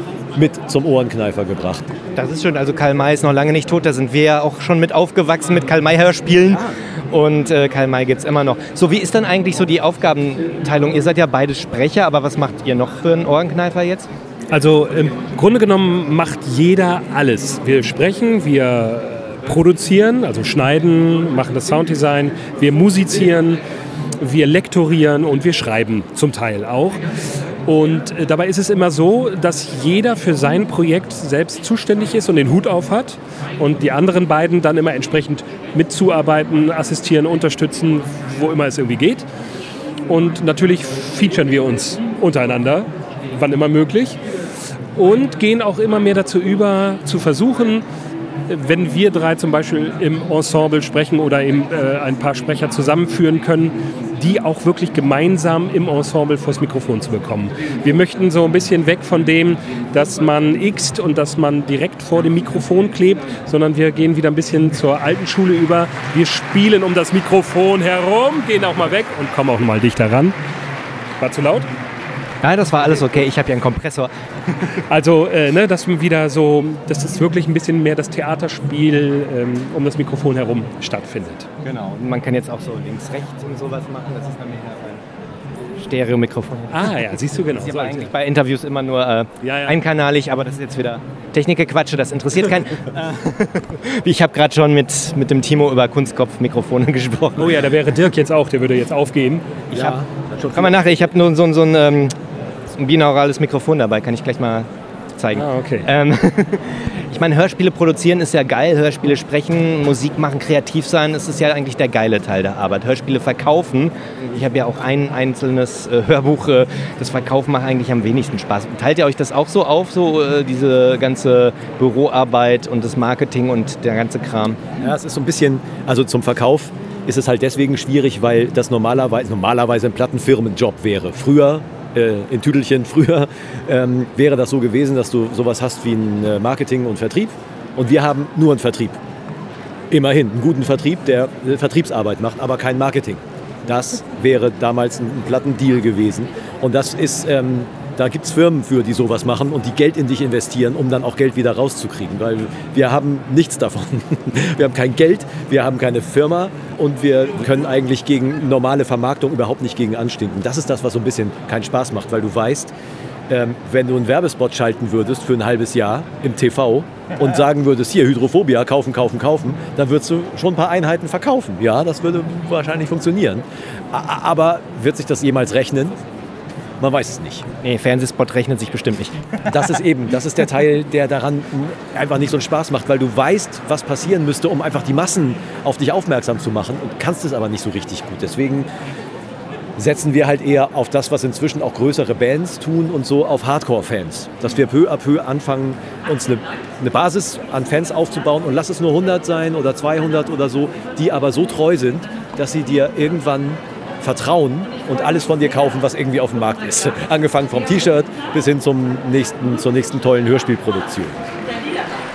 mit zum Ohrenkneifer gebracht. Das ist schön. Also Karl May ist noch lange nicht tot. Da sind wir ja auch schon mit aufgewachsen mit Karl May-Hörspielen. Und äh, Karl May gibt es immer noch. So, wie ist dann eigentlich so die Aufgabenteilung? Ihr seid ja beide Sprecher, aber was macht ihr noch für einen Ohrenkneifer jetzt? Also im Grunde genommen macht jeder alles. Wir sprechen, wir produzieren, also schneiden, machen das Sounddesign, wir musizieren, wir lektorieren und wir schreiben zum Teil auch. Und äh, dabei ist es immer so, dass jeder für sein Projekt selbst zuständig ist und den Hut auf hat und die anderen beiden dann immer entsprechend mitzuarbeiten, assistieren, unterstützen, wo immer es irgendwie geht. Und natürlich featuren wir uns untereinander, wann immer möglich. Und gehen auch immer mehr dazu über, zu versuchen, wenn wir drei zum Beispiel im Ensemble sprechen oder eben äh, ein paar Sprecher zusammenführen können, die auch wirklich gemeinsam im Ensemble vors Mikrofon zu bekommen. Wir möchten so ein bisschen weg von dem, dass manxt und dass man direkt vor dem Mikrofon klebt, sondern wir gehen wieder ein bisschen zur alten Schule über. Wir spielen um das Mikrofon herum, gehen auch mal weg und kommen auch mal dichter ran. War zu laut? Nein, das war alles okay. Ich habe ja einen Kompressor. Also, äh, ne, dass man wieder so, dass es wirklich ein bisschen mehr das Theaterspiel ähm, um das Mikrofon herum stattfindet. Genau. Und man kann jetzt auch so links, rechts und sowas machen. Das ist dann mehr ein Stereomikrofon. Ah ja, siehst du genau. Das ist So eigentlich bei Interviews immer nur äh, Ja, ja. einkanalig, aber das ist jetzt wieder Technikgequatsche, das interessiert keinen. Ich habe gerade schon mit, mit dem Timo über Kunstkopfmikrofone gesprochen. Oh ja, da wäre Dirk jetzt auch, der würde jetzt aufgehen. Ich hab, kann man nachher, ich habe nur so, so ein, ähm, ein binaurales Mikrofon dabei, kann ich gleich mal zeigen. Ah, okay. Ähm, ich meine, Hörspiele produzieren ist ja geil, Hörspiele sprechen, Musik machen, kreativ sein, das ist ja eigentlich der geile Teil der Arbeit. Hörspiele verkaufen, ich habe ja auch ein einzelnes äh, Hörbuch, äh, das Verkaufen macht eigentlich am wenigsten Spaß. Teilt ihr euch das auch so auf, so äh, diese ganze Büroarbeit und das Marketing und der ganze Kram? Ja, es ist so ein bisschen, also zum Verkauf ist es halt deswegen schwierig, weil das normalerweise, normalerweise ein Plattenfirmenjob wäre. Früher, äh, in Tüdelchen, früher ähm, wäre das so gewesen, dass du sowas hast wie ein äh, Marketing und Vertrieb. Und wir haben nur einen Vertrieb. Immerhin, einen guten Vertrieb, der äh, Vertriebsarbeit macht, aber kein Marketing. Das wäre damals ein Plattendeal gewesen. Und das ist, ähm, da gibt es Firmen für, die sowas machen und die Geld in dich investieren, um dann auch Geld wieder rauszukriegen. Weil wir haben nichts davon. Wir haben kein Geld, wir haben keine Firma und wir können eigentlich gegen normale Vermarktung überhaupt nicht gegen anstinken. Das ist das, was so ein bisschen keinen Spaß macht, weil du weißt, ähm, wenn du einen Werbespot schalten würdest für ein halbes Jahr im TV und sagen würdest, hier Hydrophobia, kaufen, kaufen, kaufen, dann würdest du schon ein paar Einheiten verkaufen. Ja, das würde wahrscheinlich funktionieren. Aber wird sich das jemals rechnen? Man weiß es nicht. Nee, Fernsehspot rechnet sich bestimmt nicht. Das ist eben, das ist der Teil, der daran einfach nicht so einen Spaß macht, weil du weißt, was passieren müsste, um einfach die Massen auf dich aufmerksam zu machen und kannst es aber nicht so richtig gut. Deswegen setzen wir halt eher auf das, was inzwischen auch größere Bands tun und so auf Hardcore-Fans. Dass wir peu à peu anfangen, uns eine, eine Basis an Fans aufzubauen und lass es nur 100 sein oder 200 oder so, die aber so treu sind, dass sie dir irgendwann vertrauen und alles von dir kaufen, was irgendwie auf dem Markt ist. Angefangen vom T-Shirt bis hin zum nächsten, zur nächsten tollen Hörspielproduktion.